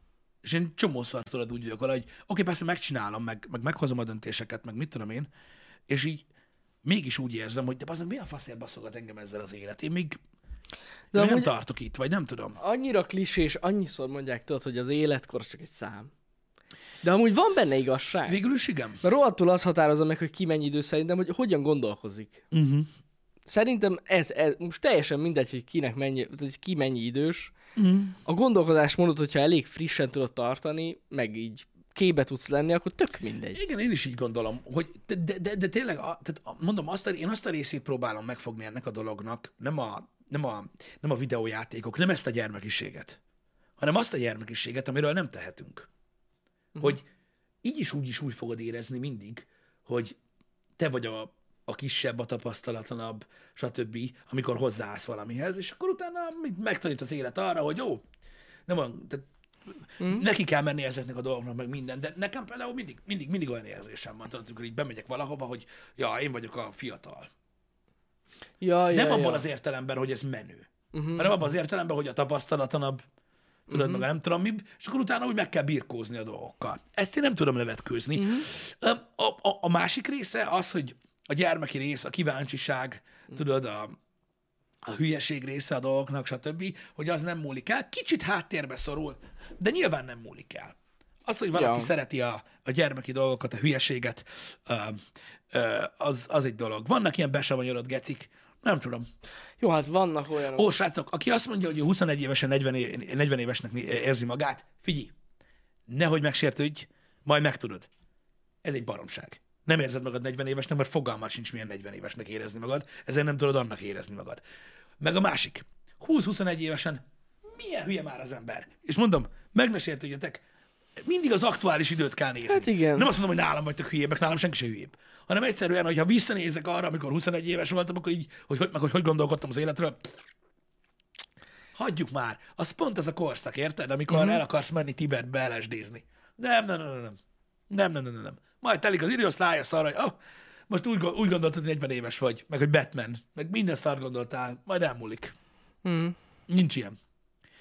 és én csomószor tudod úgy vagyok vele, hogy oké, persze megcsinálom, meg, meg meghozom a döntéseket, meg mit tudom én, és így mégis úgy érzem, hogy de bazdmeg mi a faszért baszogat engem ezzel az élet? Én még, de De még nem amúgy tartok itt, vagy nem tudom. annyira klisés, annyiszor mondják, tudod, hogy az életkor csak egy szám. De amúgy van benne igazság. Végül is igen. Mert rohadtul az határozza meg, hogy ki mennyi idő szerintem, hogy hogyan gondolkozik. Uh-huh. Szerintem ez, ez most teljesen mindegy, hogy kinek mennyi, hogy ki mennyi idős. Mhm. Mm. A gondolkodásmódot, hogyha elég frissen tudod tartani, meg így képbe tudsz lenni, akkor tök mindegy. Igen, én is így gondolom, hogy de, de, de, de tényleg, a, tehát a- mondom, azt a, én azt a részét próbálom megfogni ennek a dolognak, nem a, nem a, nem a videójátékok, nem ezt a gyermekiséget, hanem azt a gyermekiséget, amiről nem tehetünk. Hogy így is úgy is úgy fogod érezni mindig, hogy te vagy a, a kisebb, a tapasztalatlanabb, stb., amikor hozzáállsz valamihez, és akkor utána mit megtanít az élet arra, hogy jó, nem olyan, tehát Mm. Hm? Neki kell menni ezeknek a dolgoknak, meg minden, de nekem például mindig, mindig, mindig olyan érzésem van, tudod, amikor így bemegyek valahova, hogy ja, én vagyok a fiatal. Ja, ja, Nem ja. Mhm. abban az értelemben, hogy ez menő, uh-huh. hanem abban az értelemben, hogy a tapasztalatlanabb, tudod, uh-huh. meg a nem tudom mi, és akkor utána úgy meg kell birkózni a dolgokkal. Ezt én nem tudom levetkőzni. Mhm. Uh-huh. A, a, a másik része az, hogy a gyermeki rész, a kíváncsiság, Mhm. uh-huh. tudod, a, a hülyeség része a dolgoknak, stb., hogy az nem múlik el. Kicsit háttérbe szorul, de nyilván nem múlik el. Az, hogy valaki Ja. szereti a, a gyermeki dolgokat, a hülyeséget, ö, ö, az, az egy dolog. Vannak ilyen besavanyolott gecik, nem tudom. Jó, hát vannak olyanok. Ó, srácok, aki azt mondja, hogy ő 21 évesen 40, é- 40 évesnek né- érzi magát, figyelj, nehogy megsértődj, majd megtudod. Ez egy baromság. nem érzed magad 40 évesnek, mert fogalmat sincs, milyen 40 évesnek érezni magad, ezért nem tudod annak érezni magad. Meg a másik, 20-21 évesen milyen hülye már az ember? És mondom, meg ne sértődjetek, mindig az aktuális időt kell nézni. Hát igen. Nem azt mondom, hogy nálam vagytok hülyébbek, nálam senki se hülyébb. Hanem egyszerűen, hogyha visszanézek arra, amikor 21 éves voltam, akkor így, hogy hogy, meg, hogy, hogy gondolkodtam az életről, hagyjuk már. Az pont ez a korszak, érted? Amikor Mhm. uh-huh. el akarsz menni Tibetbe LSD-zni. Nem, nem, nem, nem, nem. Nem, nem, nem, nem, nem. Majd telik az idő, azt rájössz arra, hogy oh, most úgy, gond- úgy gondoltad, hogy 40 éves vagy, meg hogy Batman, meg minden szar gondoltál, majd elmúlik. Mm. Nincs ilyen.